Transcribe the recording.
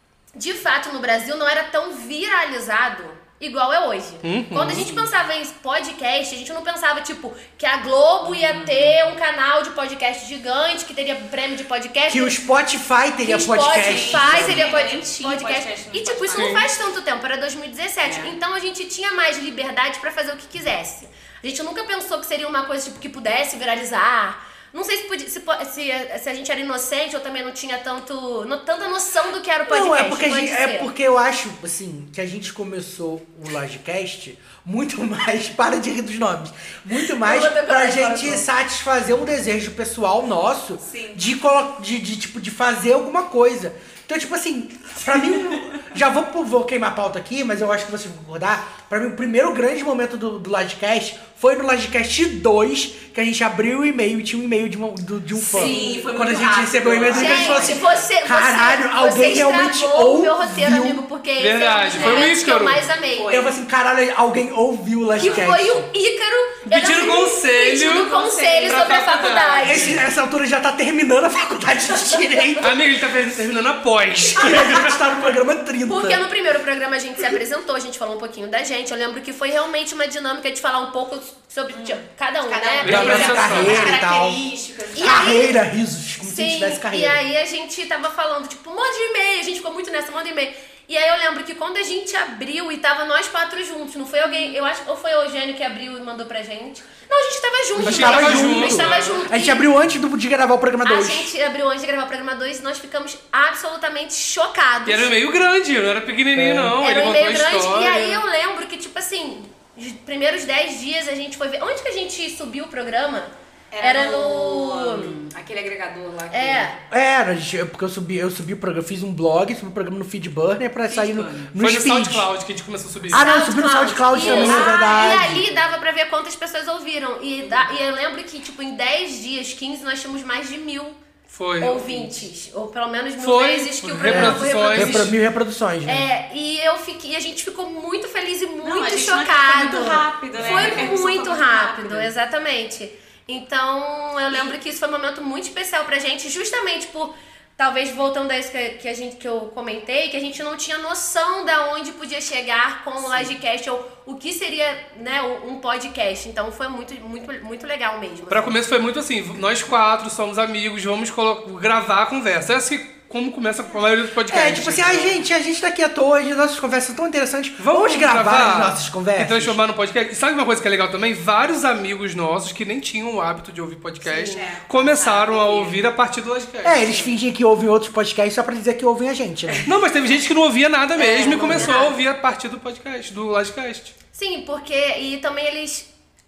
de fato no Brasil não era tão viralizado igual é hoje. Uhum. Quando a gente pensava em podcast, a gente não pensava, tipo, que a Globo ia Uhum. ter um canal de podcast gigante, que teria prêmio de podcast. que o Spotify teria É. Que podcast. Spotify seria Sim, pod- nem tinha podcast. podcast no E tipo, isso Spotify. não faz tanto tempo, era 2017. É. Então a gente tinha mais liberdade pra fazer o que quisesse. A gente nunca pensou que seria uma coisa tipo, que pudesse viralizar. Não sei se, podia- se, po- se, se a gente era inocente ou também não tinha tanto, no- tanta noção do que era o podcast. Não, é porque, a pode gente- é ser. porque eu acho, assim, que a gente começou o Logicast muito mais. Para de rir dos nomes. Muito mais vou decorar pra agora, gente então. satisfazer um desejo pessoal nosso Sim. de, colo- de, de, tipo, de fazer alguma coisa. Então, tipo assim, pra mim. Já vou, pro- vou queimar a pauta aqui, mas eu acho que vocês vão concordar. Pra mim, o primeiro grande momento do, do Logicast foi no Logicast 2, que a gente abriu o e-mail e tinha um e-mail de, uma, do- de um fã. Sim, foi Quando a muito gente rápido. recebeu o e-mail, a gente Gente, falou assim: você, caralho, você, alguém você realmente estragou o meu ouviu." roteiro, amigo, porque esse Verdade, é um foi dos um momentos que eu ícaro. mais amei. Eu falei assim, caralho, alguém ouviu o Que Last foi o Ícaro eu não Pedindo sei, conselho pedindo conselho pra sobre a faculdade. faculdade. Esse, essa altura já tá terminando a faculdade de Direito. Amiga, ele tá per- terminando a pós. a gente tá no programa 30. Porque no primeiro programa a gente se apresentou, a gente falou um pouquinho da gente. Eu lembro que foi realmente uma dinâmica de falar um pouco sobre tipo, cada um, Cada né? um. Da Porque- nossa carreira e tal. características. E aí, Carreira, risos, como se a gente sim, tivesse e carreira. aí a gente tava falando, tipo, manda um e-mail, a gente ficou muito nessa, manda e-mail. E aí eu lembro que quando a gente abriu e tava nós quatro juntos, não foi alguém, eu acho, ou foi o Eugênio que abriu e mandou pra gente? Não, a gente tava junto. A gente né? tava A gente junto. tava junto. a gente E- abriu antes do, de gravar o programa a 2. gente abriu antes de gravar o programa 2 e nós ficamos absolutamente chocados. E era um e-mail grande, não era pequenininho, É. não. Era ele um contou a e-mail grande. história. E aí eu lembro que, tipo assim, os primeiros 10 dias a gente foi ver. Onde que a gente subiu o programa? Era, no. Aquele agregador lá. que- Hum. É. Era, a gente- porque eu subi, eu subi o programa, fiz um blog, subi o programa no Feedburner pra sair no, no Foi no Speed. SoundCloud que a gente começou a subir. Ah, não, subiu no SoundCloud Isso. também, é Ah, verdade. E ali dava pra ver quantas pessoas ouviram. E, da- e eu lembro que, tipo, em 10 dias, 15, nós tínhamos mais de mil Foi. ouvintes. Ou pelo menos mil Foi. vezes que o programa foi É Reproduções. reproduzido. Repro, mil reproduções, né? É, e eu fiquei, e a gente ficou muito feliz e muito a gente não- foi chocado. muito rápido, né? A Foi repercussão foi muito muito rápido, rápida. exatamente. Então, eu lembro que isso foi um momento muito especial pra gente, justamente por talvez voltando a isso que, que a gente que eu comentei, que a gente não tinha noção da onde podia chegar com o Lodcast ou o que seria, né, um um podcast. Então, foi muito muito muito legal mesmo. Pra começo foi muito assim, nós quatro somos amigos, vamos colo- gravar a conversa. É assim como começa a maioria dos podcasts. É, tipo assim, ah, gente, a gente tá aqui à toa, as nossas conversas são tão interessantes. Vamos, gravar, as nossas E conversas. transformar no podcast. E sabe uma coisa que é legal também? Vários amigos nossos que nem tinham o hábito de ouvir podcast começaram a ouvir a partir do podcast. É, eles fingem que ouvem outros podcasts só pra dizer que ouvem a gente, né? Não, mas teve gente que não ouvia É, nada mesmo e começou nada. a ouvir a partir do podcast, do Lodcast. Sim, porque. E também eles.